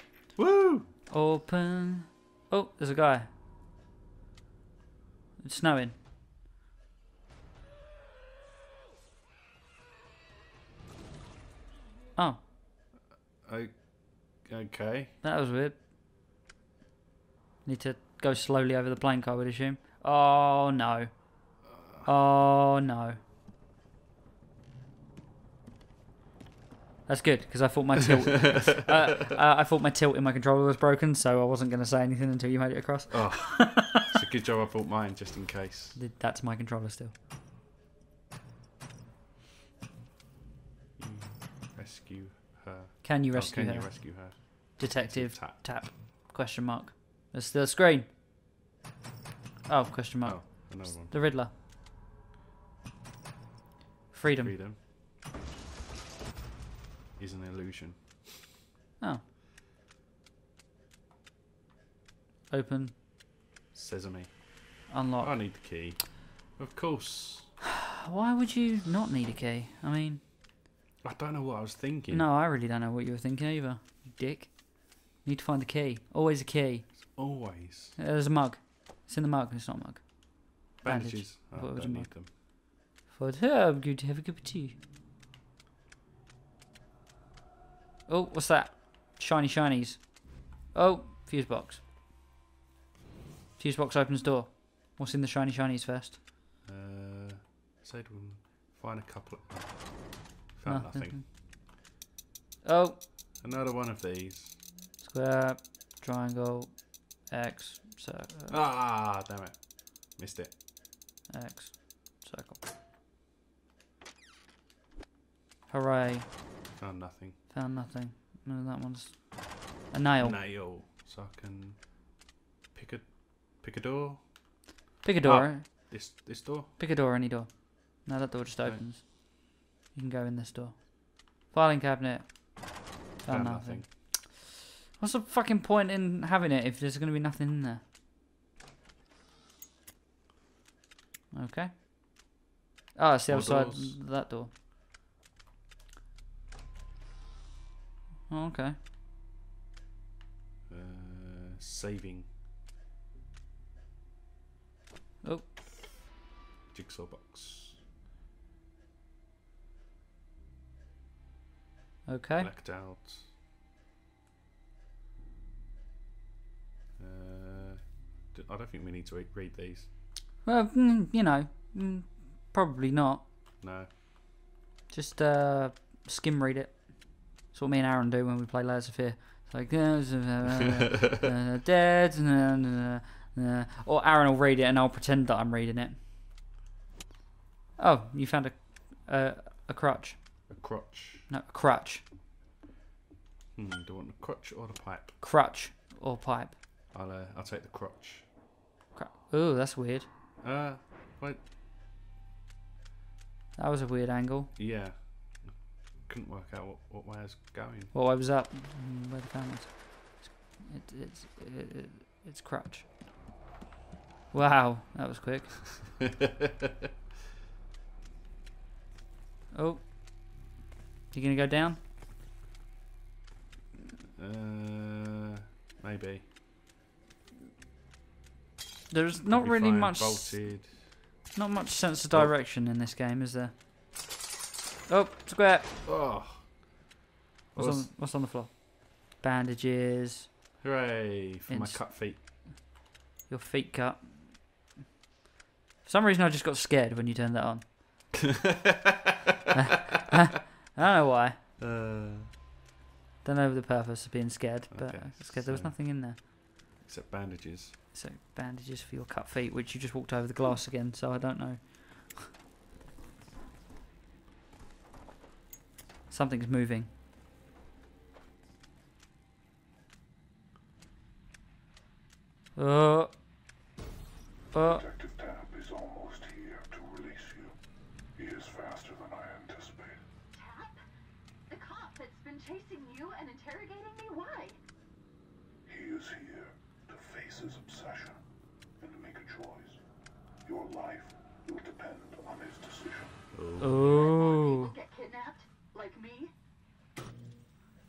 Woo! Open. Oh, there's a guy. It's snowing. Oh, Okay. that was weird. Need to go slowly over the plank, I would assume. Oh no. Oh no. That's good because I thought my tilt. uh, uh, I thought my tilt in my controller was broken, so I wasn't going to say anything until you made it across. Oh, good job I brought mine just in case. That's my controller still. You rescue her. Can you Oh, rescue can her? you rescue her? Detective Tapp. tap. Question mark. There's the screen. Oh, question mark. Oh, another one. The Riddler. Freedom. Freedom is an illusion. Oh. Open. Sesame. Unlock. I need the key. Of course. Why would you not need a key? I mean, I don't know what I was thinking. no, I really don't know what you were thinking either. You dick. Need to find the key. Always a key. Always. Uh, There's a mug. It's in the mug. It's not a mug. Bandage. Bandages. I Oh, I don't mug. need them. For oh, I'm going to have a cup of tea. Oh, what's that? Shiny shinies. Oh, fuse box. Fuse box opens door. What's in the shiny shinies first? Uh, said we'll find a couple of. Found nothing. Oh, Another one of these. square, triangle, X, circle, Ah, damn it. Missed it. X, circle. Hooray! Found nothing. Found nothing. No, that one's a nail. Nail. So I can pick a pick a door. Pick a door. This this door. Pick a door, any door. No, that door just Okay. opens. You can go in this door. Filing cabinet. Found, Found nothing. nothing. What's the fucking point in having it if there's going to be nothing in there? Okay. Oh, it's the More other side doors. that door. Oh, okay. Uh, saving. Oh. Jigsaw box. Okay. Blacked out. Uh, I don't think we need to read these. Well, mm, you know, mm, probably not. No. Just uh, skim read it. That's what me and Aaron do when we play Layers of Fear. It's like, uh, uh, dead, uh, uh, uh, or Aaron will read it and I'll pretend that I'm reading it. Oh, you found a a, a crutch. A crotch. No, a crutch. Hmm, do you want the crutch or the pipe? Crutch or pipe. I'll uh, I'll take the crutch. Cru- Ooh, that's weird. Uh, wait. That was a weird angle. Yeah. Couldn't work out what, what way I was going. Well, I was up. Mm, Where the camera's? It, it's it, it, it's crutch. Wow, that was quick. oh, you gonna go down? Uh, maybe. There's not Be really much, Bolted. not much sense of Oh. direction in this game, is there? Oh, square. Oh. What's on, what's on the floor? Bandages. Hooray for my cut feet. Your feet cut. Some reason I just got scared when you turned that on. I don't know why. Uh, Don't know the purpose of being scared, but Okay, I was scared there was so- nothing in there. except bandages. So bandages for your cut feet, which you just walked over the glass again. So I don't know. Something's moving. Oh. Oh. Detective Tapp is almost here to release you. He is faster than I anticipated. Tapp? The cop that's been chasing you and interrogating me? Why? He is here to face his obsession and to make a choice. Your life will depend on his decision. Oh. People get kidnapped? Like me?